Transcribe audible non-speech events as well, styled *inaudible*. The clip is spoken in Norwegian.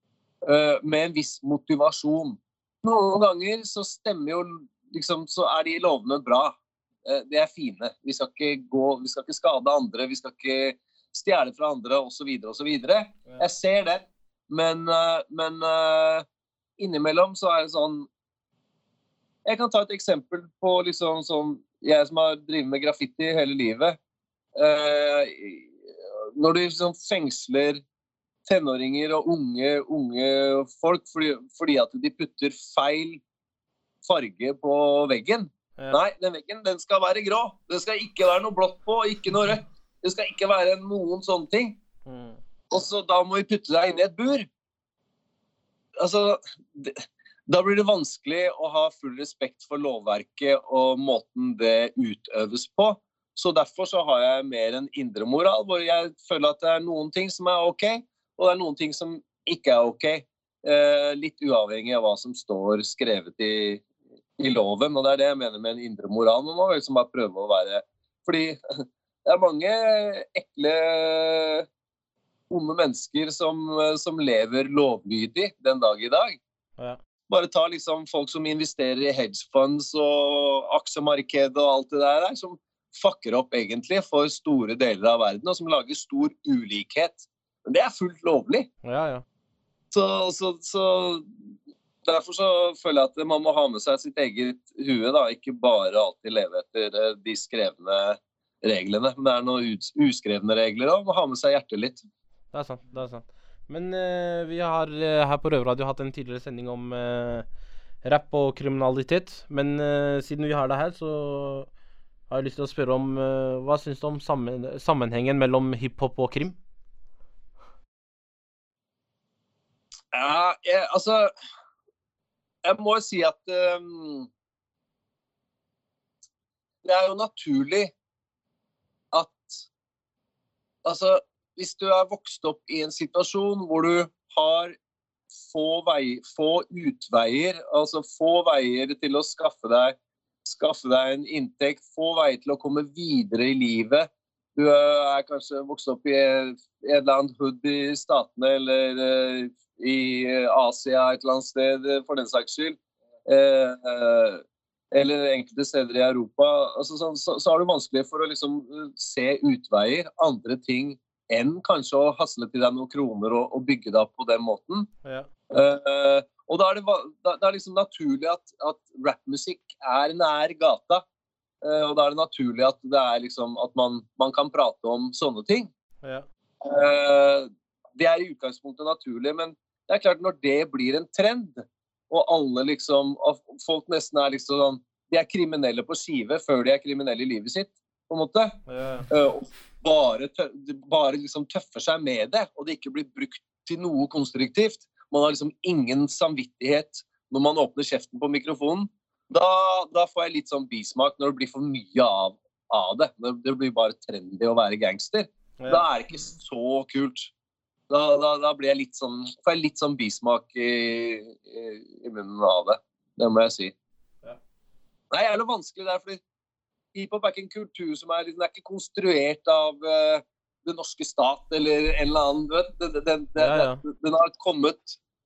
uh, med en viss motivasjon. Noen ganger så stemmer jo liksom, så er de lovene bra. Uh, de er fine. Vi skal ikke gå, vi skal ikke skade andre, vi skal ikke stjele fra andre osv. osv. Jeg ser det, men, uh, men innimellom så er det sånn jeg kan ta et eksempel på liksom sånn Jeg som har drevet med graffiti hele livet. Eh, når du liksom fengsler tenåringer og unge, unge folk fordi, fordi at de putter feil farge på veggen. Ja. Nei, den veggen den skal være grå. Det skal ikke være noe blått på, ikke noe rødt. Det skal ikke være noen sånne ting. Mm. Og så da må vi putte deg inn i et bur. Altså det, Da blir det vanskelig å ha full respekt for lovverket og måten det utøves på. Så derfor så har jeg mer en indre moral, hvor jeg føler at det er noen ting som er OK, og det er noen ting som ikke er OK. Eh, litt uavhengig av hva som står skrevet i, i loven. Og det er det jeg mener med en indre moral. Man må liksom bare prøve å være Fordi *laughs* det er mange ekle, onde mennesker som, som lever lovlydig den dag i dag. Ja. Bare ta liksom folk som investerer i hedgefunds og aksjemarkedet og alt det der, som fucker opp egentlig for store deler av verden, og som lager stor ulikhet. Men det er fullt lovlig. Ja, ja. Så, så, så Derfor så føler jeg at man må ha med seg sitt eget hue, da. Ikke bare alltid leve etter eh, de skrevne reglene. Men det er noen uskrevne regler òg. Må ha med seg hjertet litt. Det er sant. det er sant. Men uh, vi har uh, her på Røverradio hatt en tidligere sending om uh, rapp og kriminalitet. Men eh, siden vi har det her, så har jeg lyst til å spørre om eh, Hva syns du om sammen, sammenhengen mellom hiphop og krim? Ja, jeg, altså Jeg må si at um, Det er jo naturlig at Altså, hvis du er vokst opp i en situasjon hvor du har få, vei, få utveier, altså få veier til å skaffe deg, skaffe deg en inntekt, få veier til å komme videre i livet. Du er kanskje vokst opp i en eller annen hood i Statene eller uh, i Asia et eller annet sted, for den saks skyld. Uh, eller enkelte steder i Europa. Altså, så, så, så er det vanskelig for å liksom se utveier, andre ting enn kanskje å hasle til deg noen kroner og, og bygge deg opp på den måten. Ja. Uh, og da er det, da, det er liksom naturlig at, at rappmusikk er nær gata. Uh, og da er det naturlig at, det er liksom, at man, man kan prate om sånne ting. Ja. Uh, det er i utgangspunktet naturlig, men det er klart når det blir en trend, og alle liksom og Folk nesten er liksom sånn De er kriminelle på skive før de er kriminelle i livet sitt, på en måte. Ja. og bare, tø bare liksom tøffer seg med det, og det ikke blir brukt til noe konstruktivt. Man har liksom ingen samvittighet når man åpner kjeften på mikrofonen. Da, da får jeg litt sånn bismak når det blir for mye av, av det. Når det blir bare trendy å være gangster. Ja. Da er det ikke så kult. Da, da, da blir jeg litt sånn, får jeg litt sånn bismak i, i, i munnen av det. Det må jeg si. Ja. Det er jævlig vanskelig der, fordi hiphop er ikke en kultur som er, liksom, er ikke konstruert av uh, det norske stat eller en eller annen. Vet, den, den, den, Ja, ja. den har kommet